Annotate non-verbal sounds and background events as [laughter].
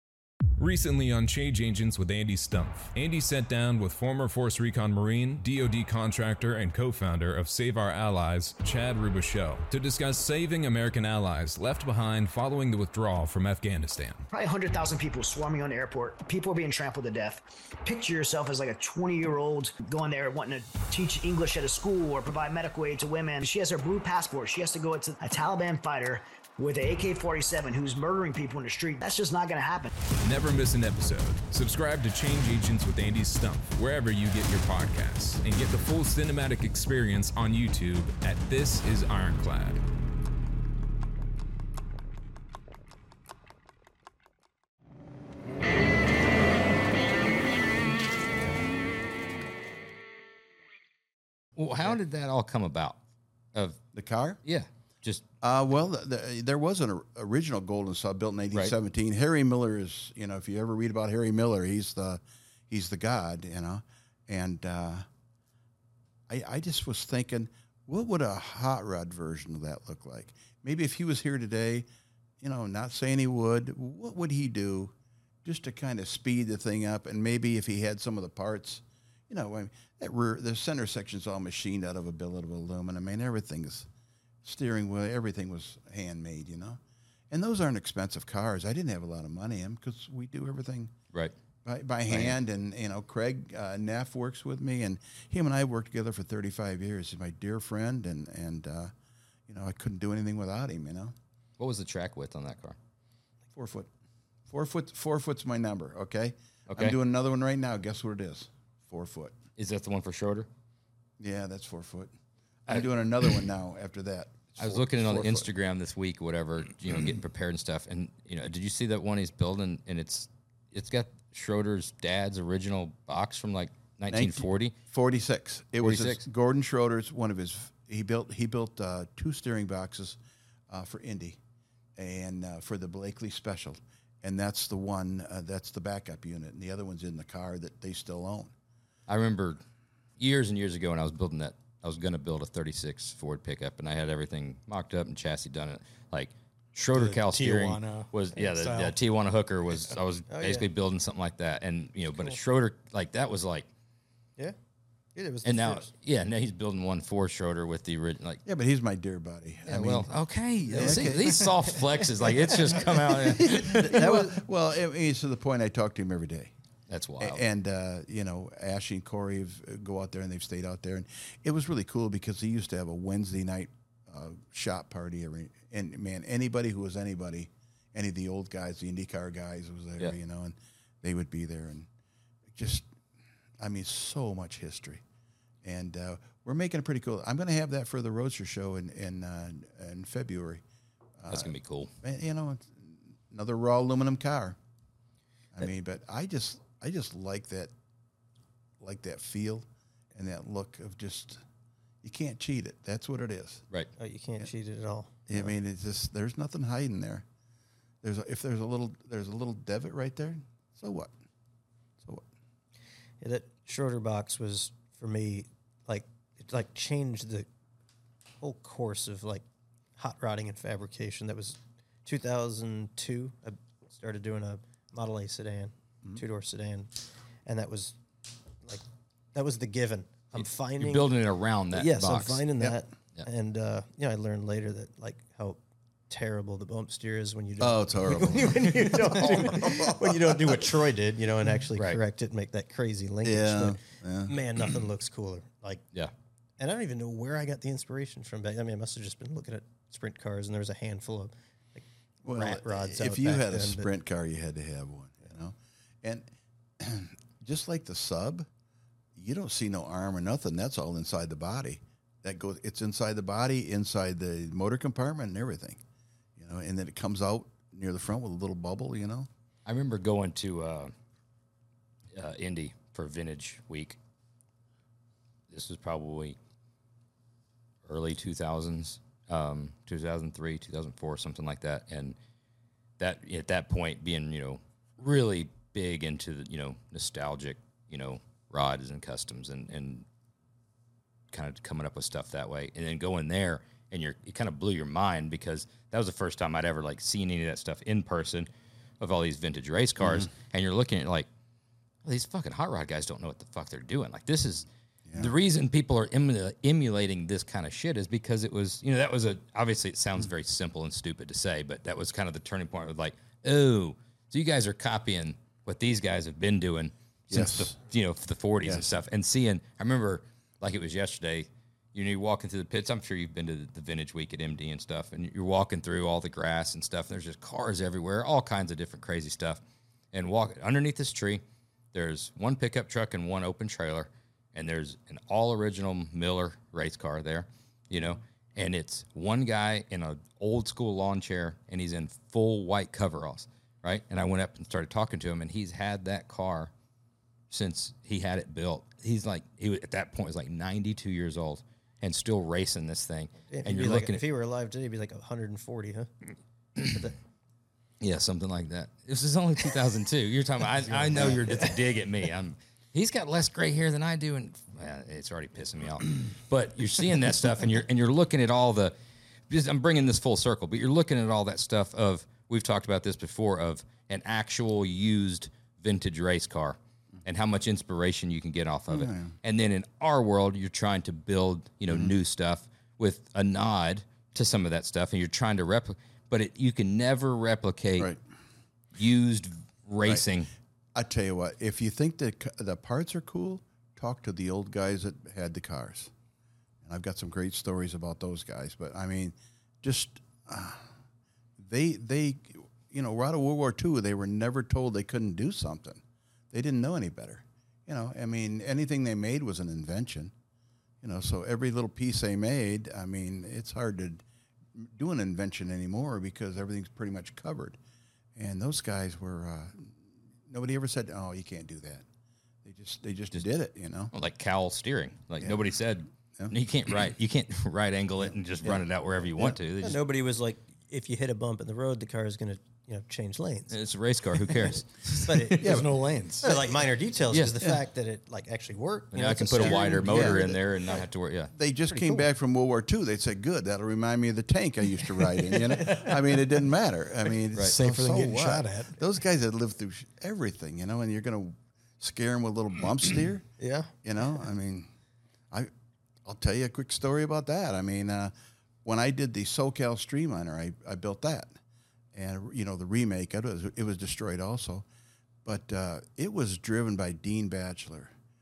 Recently on Change Agents with Andy Stumpf, Andy sat down with former Force Recon Marine, DoD contractor, and co founder of Save Our Allies, Chad Robichaux, to discuss saving American allies left behind following the withdrawal from Afghanistan. Probably 100,000 people swarming on the airport. People are being trampled to death. Picture yourself as like a 20 year old going there wanting to teach English at a school or provide medical aid to women. She has her blue passport. She has to go to a Taliban fighter with an AK 47 who's murdering people in the street. That's just not going to happen. Never miss an episode. Subscribe to Change Agents with Andy Stumpf wherever you get your podcasts and get the full cinematic experience on YouTube at This Is Ironclad. Well, how did that all come about? Of The car? yeah, just Uh, well, the, the, there was an original Golden Sub built in 1817. Harry Miller is, you know, if you ever read about Harry Miller, he's the he's the god, you know. And uh, I, I just was thinking, what would a hot rod version of that look like? Maybe if he was here today, you know, not saying he would, what would he do just to kind of speed the thing up? And maybe if he had some of the parts, you know, I mean, that rear, the center section's all machined out of a billet of aluminum. I mean, everything's steering wheel, everything was handmade, you know. And those aren't expensive cars. I didn't have a lot of money in because we do everything right. by, by hand. And, you know, Craig uh, Neff works with me, and him and I worked together for 35 years. He's my dear friend, and, and uh, you know, I couldn't do anything without him, you know. What was the track width on that car? Four foot. Four foot, four foot's my number, okay? Okay. I'm doing another one right now. Guess what it is? Four foot. Is that the one for Schroeder? Yeah, that's four foot. I'm doing another one now after that. I was looking on four foot. Instagram this week, whatever, you know, getting prepared and stuff. And you know, did you see that one he's building? And it's it's got Schroeder's dad's original box from like 1940. 46. It was 46? his, Gordon Schroeder's one of his. He built he built uh, two steering boxes uh, for Indy, and uh, for the Blakely Special, and that's the one uh, that's the backup unit, and the other one's in the car that they still own. I remember years and years ago when I was building that I was gonna build a 36 Ford pickup, and I had everything mocked up and chassis done. It like Schroeder The cowl steering was yeah the, style. the Tijuana hooker was [laughs] I was Oh, basically yeah. building something like that, and you know, but a Schroeder like that was like, Yeah. Yeah, it was and now first. yeah now he's building one for Schroeder with the original like. Yeah, but he's my dear buddy. I mean, well, okay. See, these soft flexes, like it's just come out. [laughs] that [laughs] was well. I mean, it's to the point I talk to him every day. That's wild. And uh, you know, Ashley and Corey have, uh, go out there and they've stayed out there, and it was really cool because they used to have a Wednesday night uh, shop party. Every, and man, anybody who was anybody, any of the old guys, the IndyCar guys, was there. Yeah. You know, and they would be there, and just, I mean, so much history, and uh, we're making it pretty cool. I'm going to have that for the Roadster show in in uh, in February. That's gonna be cool. And, you know, another raw aluminum car. I mean, but I just I just like that like that feel and that look of just you can't cheat it. That's what it is. Right. Oh, you can't cheat it at all. I mean, it's just there's nothing hiding there. There's a, if there's a little there's a little divot right there. So what? So what? Yeah, that Schroeder box was for me like it like changed the whole course of like hot rodding and fabrication. That was 2002. I started doing a Model A sedan, two door sedan, and that was like that was the given. I'm finding You're building it around that yes, box. I'm finding that, Yep. and uh, you know I learned later that like how terrible the bump steer is when you Oh, don't it's horrible. [laughs] when you don't [laughs] do, when you don't do what Troy did, you know, and actually Right. correct it, and make that crazy linkage. Yeah, But, Man, nothing looks cooler. Like, yeah. and I don't even know where I got the inspiration from. Back, I mean, I must have just been looking at sprint cars, and there was a handful of Well, rat rods. if out you had a then, but- sprint car, you had to have one, you know. And [clears throat] just like the sub, you don't see no arm or nothing. That's all inside the body. That goes. It's inside the body, inside the motor compartment, and everything, you know. And then it comes out near the front with a little bubble, you know. I remember going to uh, uh, Indy for Vintage Week. This was probably early 2000s, um, 2003, 2004, something like that. And that at that point, being you know really big into the you know nostalgic, you know rods and customs and and kind of coming up with stuff that way, and then going there and you're it kind of blew your mind because that was the first time I'd ever like seen any of that stuff in person of all these vintage race mm-hmm. cars, and you're looking at like well, these fucking hot rod guys don't know what the fuck they're doing. Like this is the reason people are emu- emulating this kind of shit is because it was you know that was a obviously it sounds mm-hmm. very simple and stupid to say, but that was kind of the turning point with like oh so you guys are copying what these guys have been doing since Yes. the you know the 40s and stuff. And seeing I remember like it was yesterday you know you're walking through the pits. I'm sure you've been to the vintage week at Indy and stuff and you're walking through all the grass and stuff and there's just cars everywhere all kinds of different crazy stuff. And walk underneath this tree there's one pickup truck and one open trailer and there's an all original Miller race car there you know? And it's one guy in an old school lawn chair and he's in full white coveralls right and I went up and started talking to him and he's had that car since he had it built. He's like he was, at that point was like 92 years old and still racing this thing. And you're be like, looking if he were alive today, he'd be like 140, huh? [clears throat] Yeah, something like that. This is only 2002. You're talking. About, I, [laughs] I know you're just a dig at me. I'm. He's got less gray hair than I do, and well, it's already pissing me off. [clears throat] But you're seeing that stuff, and you're and you're looking at all the. Just, I'm bringing this full circle, but you're looking at all that stuff of we've talked about this before of an actual used vintage race car and how much inspiration you can get off of it. And then in our world, you're trying to build, you know, new stuff with a nod to some of that stuff, and you're trying to replicate. But it, you can never replicate Right. used racing. I tell you what, if you think the the parts are cool, talk to the old guys that had the cars. And I've got some great stories about those guys. But I mean, just uh, they they you know, right out of World War II, they were never told they couldn't do something. They didn't know any better. You know, I mean, anything they made was an invention. You know, so every little piece they made, I mean, it's hard to do an invention anymore because everything's pretty much covered. And those guys were uh, nobody ever said, "Oh, you can't do that." They just they just, did it, you know. like cowl steering. Like nobody said you can't right you can't [laughs] right angle it and just run it out wherever you want to. Yeah, just- nobody was like, if you hit a bump in the road, the car is going to you know change lanes. It's a race car. Who [laughs] cares? But it, There's no lanes. they're like minor details Yeah. because the fact that it like actually worked. You You know, I can put a wider motor in there and not have to worry. Yeah. They just came back from World War II. They said, "Good, that'll remind me of the tank I used to ride in." You know, I mean, it didn't matter. I mean, it's Safer than getting shot at. Those guys had lived through everything, you know, and you're gonna scare them with little bumps there. Yeah. You know, I mean, I, I'll tell you a quick story about that. I mean, uh, when I did the SoCal Streamliner, I, I built that, and you know the remake. It was it was destroyed also, but uh, it was driven by Dean Batchelor,